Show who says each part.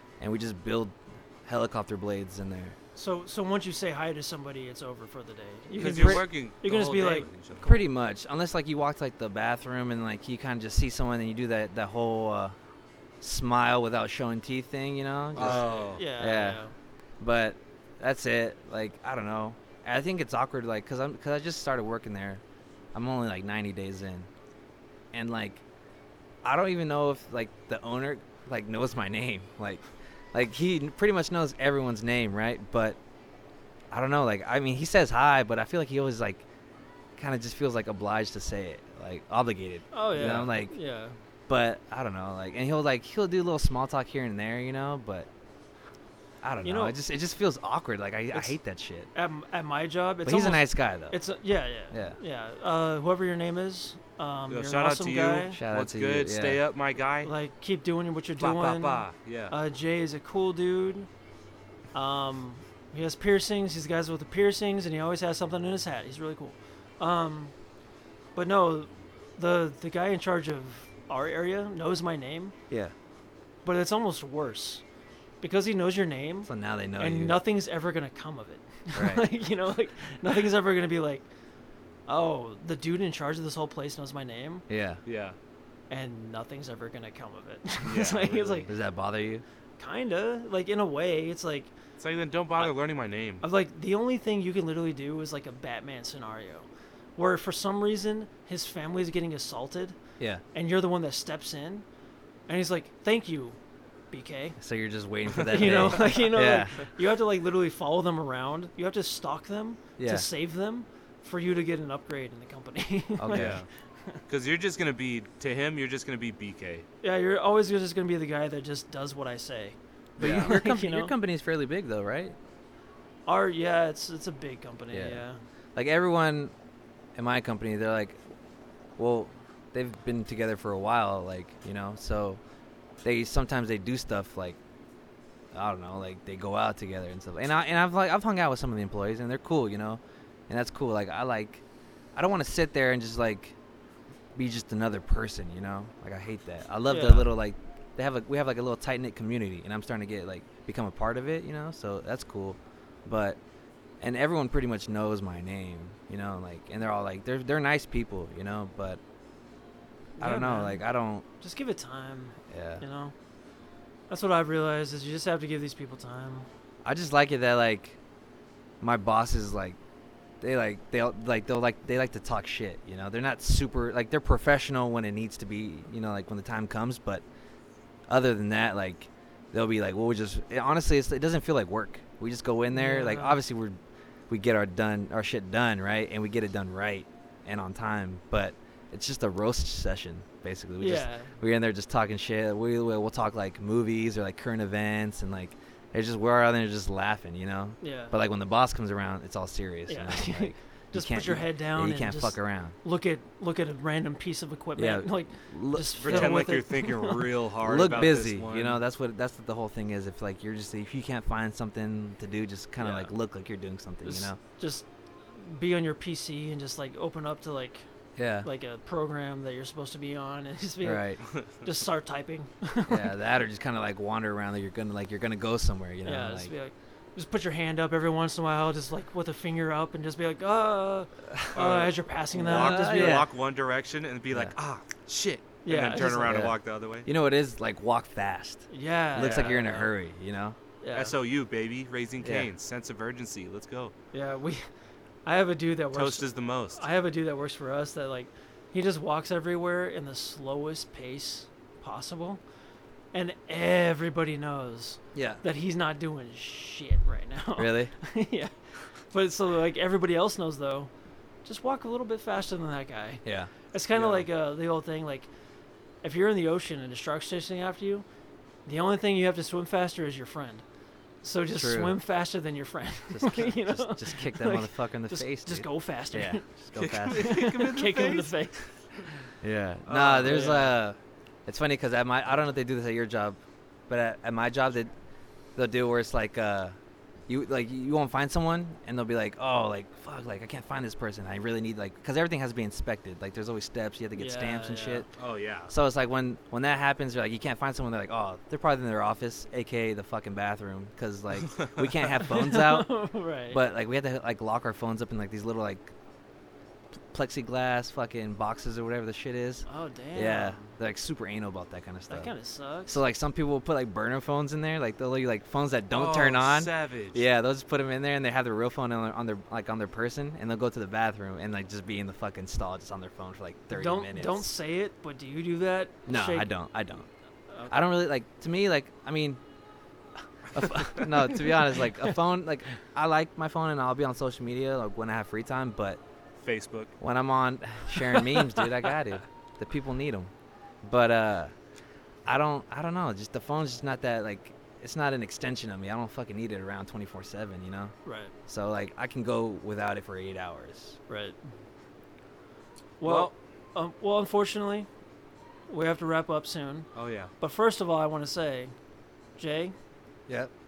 Speaker 1: and we just build helicopter blades in there.
Speaker 2: so so once you say hi to somebody, it's over for the day. You can
Speaker 3: Because you're
Speaker 2: pre-
Speaker 3: working.
Speaker 2: you
Speaker 3: the
Speaker 2: can just
Speaker 3: whole
Speaker 2: be
Speaker 3: day
Speaker 2: like,
Speaker 3: with each other.
Speaker 1: Pretty much, unless like you walk to, like the bathroom and like you kind of just see someone and you do that that whole uh, smile without showing teeth thing, you know? Just,
Speaker 3: Oh.
Speaker 2: Yeah.
Speaker 1: Yeah.
Speaker 2: yeah.
Speaker 1: but that's it. Like I don't know. I think it's awkward, like, cause I'm, cause I just started working there. I'm only like 90 days in, and like, I don't even know if like the owner like knows my name. Like, like he pretty much knows everyone's name, right? But I don't know. Like, I mean, he says hi, but I feel like he always like kind of just feels like obliged to say it, like obligated.
Speaker 2: Oh yeah.
Speaker 1: You know, like,
Speaker 2: yeah.
Speaker 1: but I don't know. Like, and he'll like he'll do a little small talk here and there, you know. But I don't
Speaker 2: You
Speaker 1: know.
Speaker 2: know-
Speaker 1: It just it just feels awkward. Like I, I
Speaker 2: It's-
Speaker 1: hate that shit.
Speaker 2: At, m- at my job, it's
Speaker 1: But he's a
Speaker 2: almost-
Speaker 1: nice guy though.
Speaker 2: It's a, yeah, yeah, yeah, Uh, whoever your name is, um,
Speaker 3: Yo,
Speaker 2: you're
Speaker 3: shout
Speaker 2: an
Speaker 3: out
Speaker 2: awesome
Speaker 3: to you.
Speaker 2: guy.
Speaker 1: Shout out
Speaker 3: What's
Speaker 1: to you,
Speaker 3: good?
Speaker 1: yeah.
Speaker 3: Stay up, my guy.
Speaker 2: Like, keep doing what you're
Speaker 3: Bah, bah,
Speaker 2: doing.
Speaker 3: bah. Yeah.
Speaker 2: Uh, Jay is a cool dude. Um, he has piercings. He's guys with the piercings, and he always has something in his hat. He's really cool. Um, but no, the the guy in charge of our area knows my name,
Speaker 1: yeah.
Speaker 2: but it's almost worse because he knows your name,
Speaker 1: So now they know
Speaker 2: and
Speaker 1: you.
Speaker 2: nothing's ever gonna come of it.
Speaker 1: Right.
Speaker 2: like, you know, like nothing's ever gonna be like, oh, the dude in charge of this whole place knows my name,
Speaker 1: yeah.
Speaker 3: yeah.
Speaker 2: and nothing's ever gonna come of it. it's
Speaker 3: Yeah,
Speaker 2: like it's
Speaker 3: really.
Speaker 2: like
Speaker 1: Does that bother you?
Speaker 2: kinda like in a way, it's like
Speaker 3: So then don't bother learning my name.
Speaker 2: of like the only thing you can literally do is like a Batman scenario, where for some reason his family's getting assaulted,
Speaker 1: Yeah.
Speaker 2: and you're the one that steps in, and he's like, "Thank you, BK."
Speaker 1: So you're just waiting for that.
Speaker 2: you know,
Speaker 1: day.
Speaker 2: like you know,
Speaker 1: Yeah.
Speaker 2: like, you have to like literally follow them around. You have to stalk them
Speaker 1: Yeah.
Speaker 2: to save them for you to get an upgrade in the company.
Speaker 1: Okay.
Speaker 3: Yeah. Because you're just gonna be to him. You're just gonna be BK.
Speaker 2: yeah, you're always just gonna be the guy that just does what I say.
Speaker 1: But
Speaker 3: Yeah.
Speaker 1: you, your, com-
Speaker 2: You know?
Speaker 1: your company's fairly big though, right?
Speaker 2: Our yeah, it's it's a big company.
Speaker 1: Yeah.
Speaker 2: Yeah,
Speaker 1: Like everyone in my company, they're like, well, they've been together for a while, like you know. So they sometimes they do stuff like I don't know, like they go out together and stuff. And I and I've like I've hung out with some of the employees, and they're cool, you know. And that's cool. Like I like, I don't want to sit there and just like be just another person, you know. Like I hate that. I love the
Speaker 2: Yeah.
Speaker 1: little like they have a we have like a little tight knit community, and I'm starting to get like become a part of it, you know. So that's cool. But and everyone pretty much knows my name, you know. Like and they're all like they're they're nice people, you know. But I
Speaker 2: Yeah,
Speaker 1: don't know.
Speaker 2: man.
Speaker 1: Like I don't.
Speaker 2: just give it time.
Speaker 1: Yeah.
Speaker 2: You know, that's what I've realized is you just have to give these people time.
Speaker 1: I just like it that like my bosses like they like they will like they'll like they like to talk shit. You know, they're not super like they're professional when it needs to be. You know, like when the time comes. But other than that, like they'll be like, well, we just it, honestly, it's, it doesn't feel like work. We just go in there. Like
Speaker 2: Yeah.
Speaker 1: obviously we're we get our done our shit done right, and we get it done right and on time. But it's just a roast session basically. We just
Speaker 2: yeah,
Speaker 1: we're in there just talking shit. We we'll, we'll talk like movies or like current events and like it's just we're out there just laughing, you know.
Speaker 2: yeah.
Speaker 1: But like when the boss comes around, it's all serious. you
Speaker 2: Yeah.
Speaker 1: know? Like, you
Speaker 2: just
Speaker 1: can't- e-
Speaker 2: put your head down
Speaker 1: Yeah, you
Speaker 2: and
Speaker 1: can't
Speaker 2: just
Speaker 1: fuck around.
Speaker 2: look at look at a random piece of equipment.
Speaker 1: Yeah.
Speaker 2: Like
Speaker 1: Look,
Speaker 2: just fiddle
Speaker 3: Pretend
Speaker 2: with
Speaker 3: like
Speaker 2: it.
Speaker 3: you're thinking real hard.
Speaker 1: look
Speaker 3: about
Speaker 1: busy.
Speaker 3: This one.
Speaker 1: You know that's what that's what the whole thing is. If like you're just if you can't find something to do, just kind of
Speaker 2: Yeah.
Speaker 1: like look like you're doing something. You
Speaker 2: Just-
Speaker 1: know.
Speaker 2: just be on your PC and just like open up to like
Speaker 1: Yeah.
Speaker 2: like a program that you're supposed to be on and just be like,
Speaker 1: Right.
Speaker 2: just start typing.
Speaker 1: yeah. That or just kind of like wander around. Like you're gonna like you're gonna go somewhere. You know.
Speaker 2: yeah,
Speaker 1: like,
Speaker 2: just be like just put your hand up every once in a while, just like with a finger up, and just be like, uh, uh, as you're passing them,
Speaker 3: Walk,
Speaker 2: just be
Speaker 1: yeah.
Speaker 3: walk one direction and be like, ah, shit.
Speaker 2: Yeah,
Speaker 3: and then turn
Speaker 2: just-
Speaker 3: around and
Speaker 1: Yeah.
Speaker 3: walk the other way.
Speaker 1: you know what it is like walk fast.
Speaker 2: like, yeah.
Speaker 1: It looks like you're in a
Speaker 2: yeah,
Speaker 1: hurry. You know.
Speaker 2: Yeah,
Speaker 3: SOU, baby. Raising
Speaker 1: Yeah.
Speaker 3: Canes. Sense of urgency. Let's go.
Speaker 2: yeah. We, I have a dude that works.
Speaker 3: Toast is the most.
Speaker 2: I have a dude that works for us that like he just walks everywhere in the slowest pace possible and everybody knows
Speaker 1: Yeah.
Speaker 2: that he's not doing shit right now.
Speaker 1: Really.
Speaker 2: yeah. But so like everybody else knows though, just walk a little bit faster than that guy.
Speaker 1: Yeah.
Speaker 2: It's kind of
Speaker 3: Yeah.
Speaker 2: like uh, the old thing like if you're in the ocean and a shark's chasing after you, the only thing you have to swim faster is your friend. So just
Speaker 1: True.
Speaker 2: swim faster than your friend.
Speaker 1: Just,
Speaker 2: You know?
Speaker 1: just, just kick that
Speaker 2: Like,
Speaker 1: motherfucker in the
Speaker 2: just,
Speaker 1: face.
Speaker 2: just
Speaker 1: dude.
Speaker 2: go faster.
Speaker 1: Yeah. Just go fast.
Speaker 2: Kick him in the face.
Speaker 1: yeah.
Speaker 2: Oh,
Speaker 1: Nah, there's
Speaker 2: yeah.
Speaker 1: uh It's funny because at my I don't know if they do this at your job, but at, at my job they they'll do where it's like uh you like you won't find someone and they'll be like oh like fuck like I can't find this person I really need like because everything has to be inspected like there's always steps you have to get
Speaker 2: Yeah,
Speaker 1: stamps and
Speaker 2: yeah.
Speaker 1: shit.
Speaker 3: oh, yeah.
Speaker 1: So it's like when when that happens, you're like you can't find someone. They're like, oh, they're probably in their office, aka the fucking bathroom, because like we can't have phones out.
Speaker 2: right.
Speaker 1: But like we had to like lock our phones up in like these little like plexiglass fucking boxes or whatever the shit is.
Speaker 2: Oh damn.
Speaker 1: Yeah, they're like super anal about that kind of stuff.
Speaker 2: That kind of sucks.
Speaker 1: so like some people will put like burner phones in there, like they'll like phones that don't
Speaker 3: Oh,
Speaker 1: turn on.
Speaker 3: Savage.
Speaker 1: Yeah, they'll just put them in there, and they have their real phone on their, on their like on their person, and they'll go to the bathroom and like just be in the fucking stall, just on their phone for like thirty
Speaker 2: don't
Speaker 1: minutes.
Speaker 2: don't say it, but do you do that?
Speaker 1: No,
Speaker 2: Shake-
Speaker 1: I don't. I don't. I don't really like. To me, like, I mean, a ph- no. To be honest, like a phone, like I like my phone, and I'll be on social media like when I have free time. But
Speaker 3: Facebook.
Speaker 1: when I'm on sharing memes, dude, I got to. The people need them. But uh, I don't. I don't know. Just the phone's just not that like. It's not an extension of me. I don't fucking need it around 24/7. You know.
Speaker 2: Right,
Speaker 1: So like I can go without it for eight hours.
Speaker 2: right. Well, um, well, unfortunately, we have to wrap up soon.
Speaker 3: Oh yeah.
Speaker 2: But first of all, I want to say, Jay,
Speaker 1: Yep.